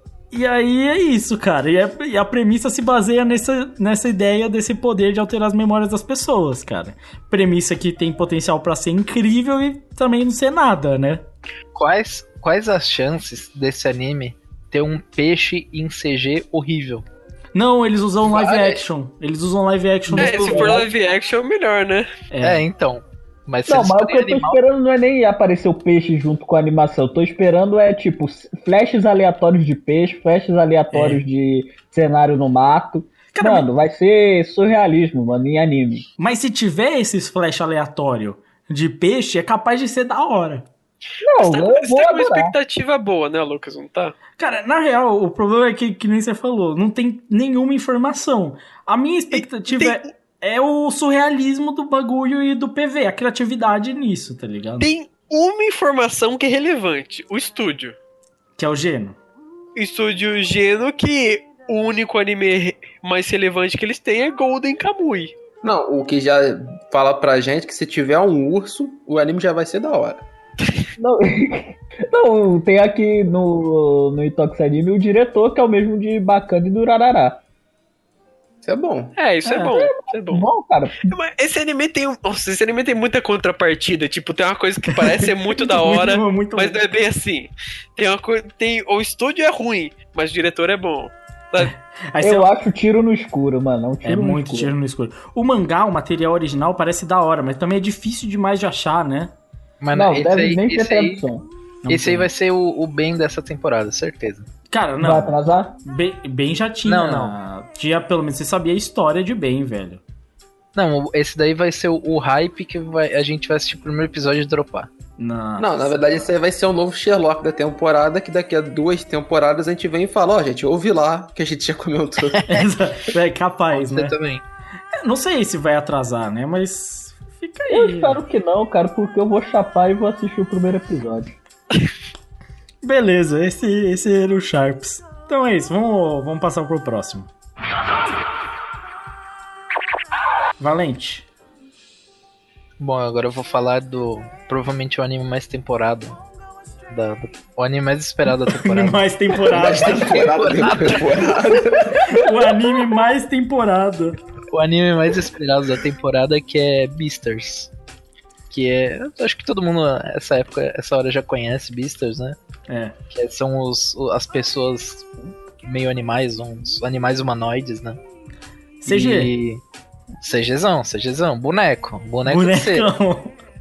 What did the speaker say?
E aí é isso, cara. E, é- e a premissa se baseia nessa, nessa ideia desse poder de alterar as memórias das pessoas, cara. Premissa que tem potencial pra ser incrível e também não ser nada, né? Quais, quais as chances desse anime ter um peixe em CG horrível? Não, eles usam live action. Eles usam live action. É, se for live action, melhor, né? É, então. Mas Não, mas o que eu tô animal, esperando não é nem aparecer o peixe junto com a animação. Eu tô esperando é, tipo, flashes aleatórios de peixe, flashes aleatórios de cenário no mato. Cara, mano, vai ser surrealismo, mano, em anime. Mas se tiver esses flash aleatório de peixe, é capaz de ser da hora. Não, tá, eu você vou tá com uma expectativa boa, né, Lucas? Não tá? Cara, na real, o problema é que, que nem você falou, não tem nenhuma informação. A minha expectativa tem- é, é o surrealismo do bagulho e do PV, a criatividade nisso, tá ligado? Tem uma informação que é relevante: o estúdio. Que é o Geno. Estúdio Geno, que o único anime mais relevante que eles têm é Golden Kamui. Não, o que já fala pra gente que se tiver um urso, o anime já vai ser da hora. Não, não, tem aqui no, no Itox Anime o diretor, que é o mesmo de Bacana e do Rarará. Isso é bom. É, isso é, É. bom. Isso é bom. Bom, cara. Mas esse anime tem. Nossa, esse anime tem muita contrapartida. Tipo, tem uma coisa que parece ser muito da hora, Muito, muito mas não é bem assim. Tem uma coisa. Tem. O estúdio é ruim, mas o diretor é bom. Sabe? Aí você- Eu acho tiro no escuro, mano. É um tiro É muito escuro. tiro no escuro. O mangá, o material original, parece da hora, mas também é difícil demais de achar, né? Mas Não, deve aí, nem ter esse aí, tradução. Esse aí vai ser o, o bem dessa temporada, certeza. Cara, Vai não. atrasar? Bem, bem já tinha. Não, Tinha, pelo menos, você sabia a história de bem, velho. Não, esse daí vai ser o, o hype que vai, a gente vai assistir o primeiro episódio e dropar. Na... Não, na verdade, esse aí vai ser o novo Sherlock da temporada, que daqui a duas temporadas a gente vem e fala, ó, gente, ouve lá, que a gente já comentou. é capaz, Você né? também. Não sei se vai atrasar, né? Mas fica aí. Eu espero que não, cara, porque eu vou chapar e vou assistir o primeiro episódio. Beleza, esse, esse era o Sharps. Então é isso, vamos, vamos passar pro próximo. Valente. Bom, agora eu vou falar do. Provavelmente o anime mais temporada. Da, do- o anime mais esperado da temporada. Mais temporada. temporada, temporada. o anime mais temporada. o anime mais esperado da temporada que é Beasters. Que é. Acho que todo mundo essa época, essa hora já conhece Beasters, né? É. Que são os, as pessoas meio animais, uns animais humanoides, né? CG. E... CGzão, CGzão, boneco, boneco de. Bonecão.